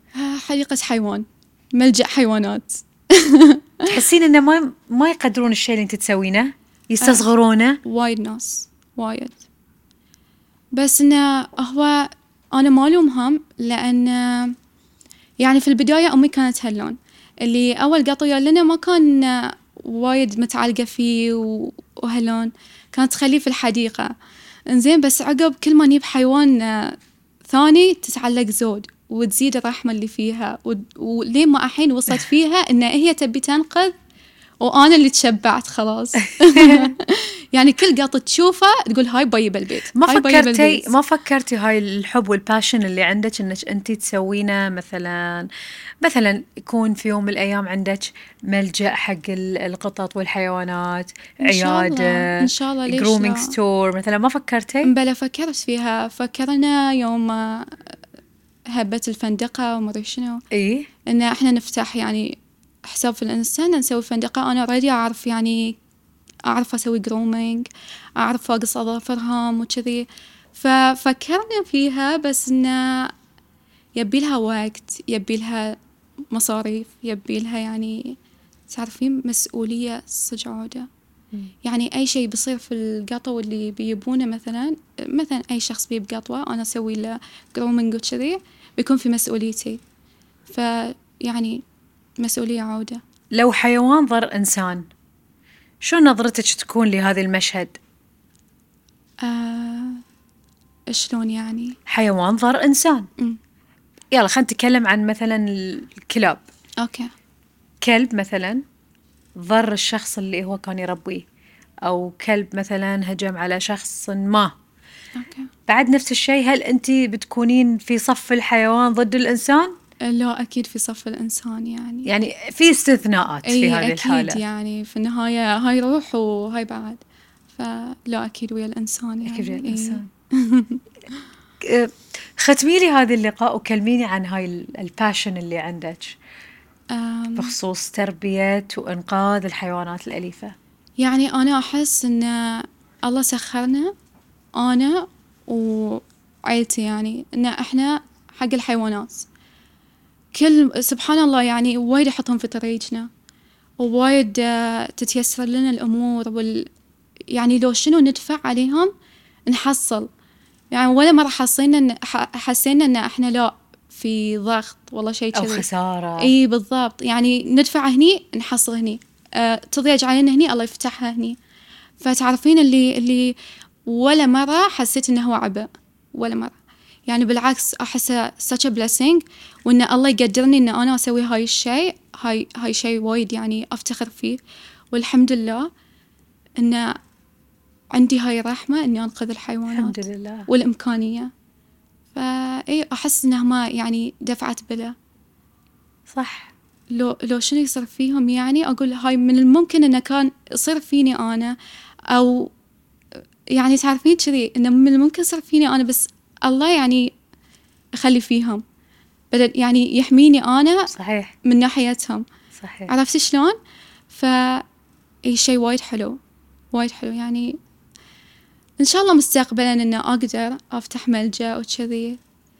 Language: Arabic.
آه، حديقة حيوان ملجأ حيوانات تحسين انه ما ما يقدرون الشيء اللي انت تسوينه؟ يستصغرونه؟ وايد ناس وايد بس انه هو انا ما الومهم لان يعني في البدايه امي كانت هاللون اللي اول قط ويا لنا ما كان وايد متعلقه فيه و- وهاللون كانت تخليه في الحديقه انزين بس عقب كل ما نجيب حيوان آه، ثاني تتعلق زود وتزيد الرحمه اللي فيها و- ولين ما الحين وصلت فيها ان هي تبي تنقذ وانا اللي تشبعت خلاص يعني كل قط تشوفه تقول هاي بيي بالبيت ما هاي طيب بيي فكرتي بالبيت. ما فكرتي هاي الحب والباشن اللي عندك انك انت تسوينه مثلا مثلا يكون في يوم من الايام عندك ملجا حق ال- القطط والحيوانات إن شاء الله، عياده إن شاء الله، ليش جرومينج لا؟ ستور مثلا ما فكرتي؟ بلا فكرت فيها فكرنا يوم آه، هبت الفندقة ومدري شنو اي إن إحنا نفتح يعني حساب في الانستا إن نسوي فندقة أنا اوريدي أعرف يعني أعرف أسوي جرومينج أعرف أقص أظافرهم وكذي ففكرنا فيها بس إنه يبيلها وقت يبيلها مصاريف يبيلها يعني تعرفين مسؤولية صج عودة يعني أي شيء بيصير في القطو اللي بيجيبونه مثلا مثلا أي شخص بيجيب قطوة أنا أسوي له جرومينج وكذي بيكون في مسؤوليتي فيعني مسؤولية عودة لو حيوان ضر انسان شو نظرتك تكون لهذا المشهد؟ آه شلون يعني حيوان ضر انسان أمم. يلا خلينا نتكلم عن مثلا الكلاب أوكي كلب مثلا ضر الشخص اللي هو كان يربيه او كلب مثلا هجم على شخص ما أوكي بعد نفس الشيء هل انت بتكونين في صف الحيوان ضد الانسان لا أكيد في صف الإنسان يعني يعني في استثناءات في هذه أكيد الحاله يعني في النهاية هاي روح وهاي بعد فلا أكيد ويا الإنسان يعني أكيد إيه. الانسان أه، ختمي لي هذا اللقاء وكلميني عن هاي ال- الباشن اللي عندك آم، بخصوص تربيه وانقاذ الحيوانات الاليفه يعني أنا أحس إن الله سخرنا أنا وعيلتي يعني إن إحنا حق الحيوانات كل سبحان الله يعني وايد أحطهم في طريقنا ووايد آه، تتيسر لنا الأمور وال يعني لو شنو ندفع عليهم نحصل يعني ولا مرة حسينا إن ح- حسينا إن إحنا لا في ضغط والله شيء او كذي. خساره اي بالضبط يعني ندفع هني نحصل هني أه تضيج علينا هني الله يفتحها هني فتعرفين اللي اللي ولا مرة حسيت انه هو عبء ولا مرة يعني بالعكس احسه such a blessing وان الله يقدرني ان انا اسوي هاي الشيء هاي هاي شيء وايد يعني افتخر فيه والحمد لله ان عندي هاي الرحمة اني انقذ الحيوانات الحمد لله والامكانية فاي احس انها ما يعني دفعت بله صح لو لو شنو يصير فيهم يعني اقول هاي من الممكن انه كان يصير فيني انا او يعني تعرفين كذي انه من الممكن يصير فيني انا بس الله يعني يخلي فيهم بدل يعني يحميني انا صحيح من ناحيتهم صحيح عرفتي شلون؟ ف اي شيء وايد حلو وايد حلو يعني ان شاء الله مستقبلا انه اقدر افتح ملجا وكذي